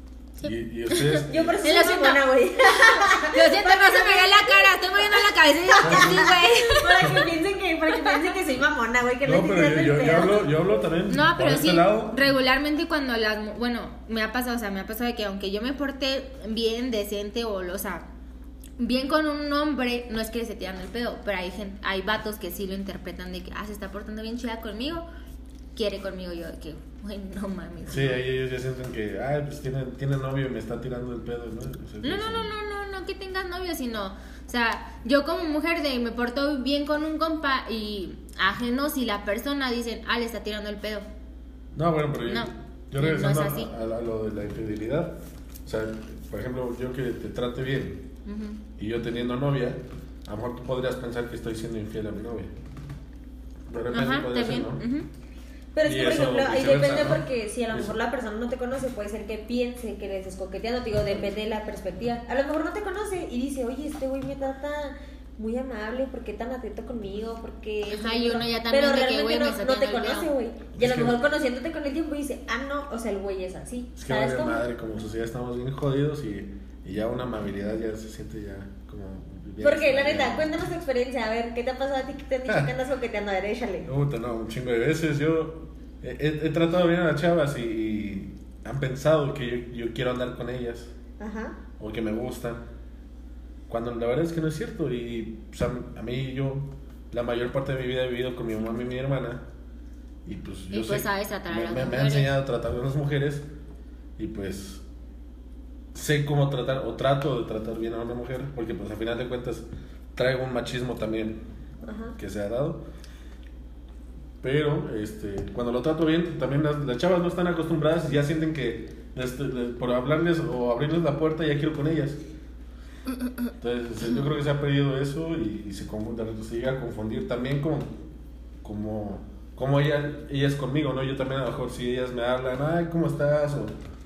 Sí. Y, y ustedes... Yo por eso Es la soy siento. buena, güey. Lo siento, no se me ve la cara, estoy moviendo la cabeza y digo que sí, güey. para que piensen que, para que piensen que soy mamona, güey, que no, no, estoy pero tirando yo, el yo- yo pedo. hablo, yo hablo también No, por pero este sí, lado. regularmente cuando las... mu- Bueno, me ha pasado, o sea, me ha pasado de que aunque yo me porté bien, decente o, o sea, bien con un hombre, no es que se tiran el pedo, pero hay gente, hay vatos que sí lo interpretan de que, ah, se está portando bien chida conmigo, quiere conmigo yo, de que, güey, no mames. Sí, ahí ellos ya sienten que, ay, pues tiene, tiene novio y me está tirando el pedo, ¿no? O sea, No, sí. no, no, no, no, no que tengas novio, sino, o sea, yo como mujer de me porto bien con un compa y ajeno si la persona dicen, ah, le está tirando el pedo. No, bueno, pero yo- No. yo regresando No es así. a, a lo de la infidelidad, o sea, por ejemplo, yo que te trate bien Ujú. y yo teniendo novia, a lo mejor tú podrías pensar que estoy siendo infiel a mi novia. De repente Ajá, podría también. ser, ¿no? ujú. Pero es Y que, por eso ejemplo, ahí viceversa, depende ¿no? porque si a lo Eso. mejor la persona no te conoce, puede ser que piense que le estás coqueteando. Te Digo, depende de la perspectiva. A lo mejor no te conoce y dice, oye, este güey me trata muy amable, ¿por qué tan atento conmigo? porque Ajá, y uno ya también Pero de que, realmente güey, me no, está no te tirando el conoce, pedo. güey. Y a Es lo que- mejor conociéndote con el tiempo dice, ah, no, o sea, el güey es así. Es que ¿Sabes vale cómo? madre, como sociedad estamos bien jodidos y, y ya una amabilidad ya se siente ya como... bien Porque, la extraña. neta, cuéntanos tu experiencia. A ver, ¿qué te ha pasado a ti que te han dicho que andas coqueteando? A ver, échale. Puta, no, un chingo de veces. Yo he, he- he tratado bien a las chavas y, y han pensado que yo, yo quiero andar con ellas Ajá. o que me gustan. Cuando la verdad es que no es cierto. Y pues, a, a mí yo la mayor parte de mi vida he vivido con mi mamá y mi hermana. Y pues Y, yo pues, sé- sabes tratar a me, las me- me ha mujeres. enseñado a tratar a las mujeres y pues sé cómo tratar o trato de tratar bien a una mujer porque pues al final de cuentas traigo un machismo también Ajá. que se ha dado. Pero este, cuando lo trato bien, también las, las chavas no están acostumbradas y ya sienten que les- les- por hablarles o abrirles la puerta ya quiero con ellas. Entonces este, yo creo que se ha perdido eso y, y se, confu- de repente se llega a confundir también con como, como ella, ellas conmigo, ¿no? Yo también a lo mejor si ellas me hablan, ay, ¿cómo estás? O,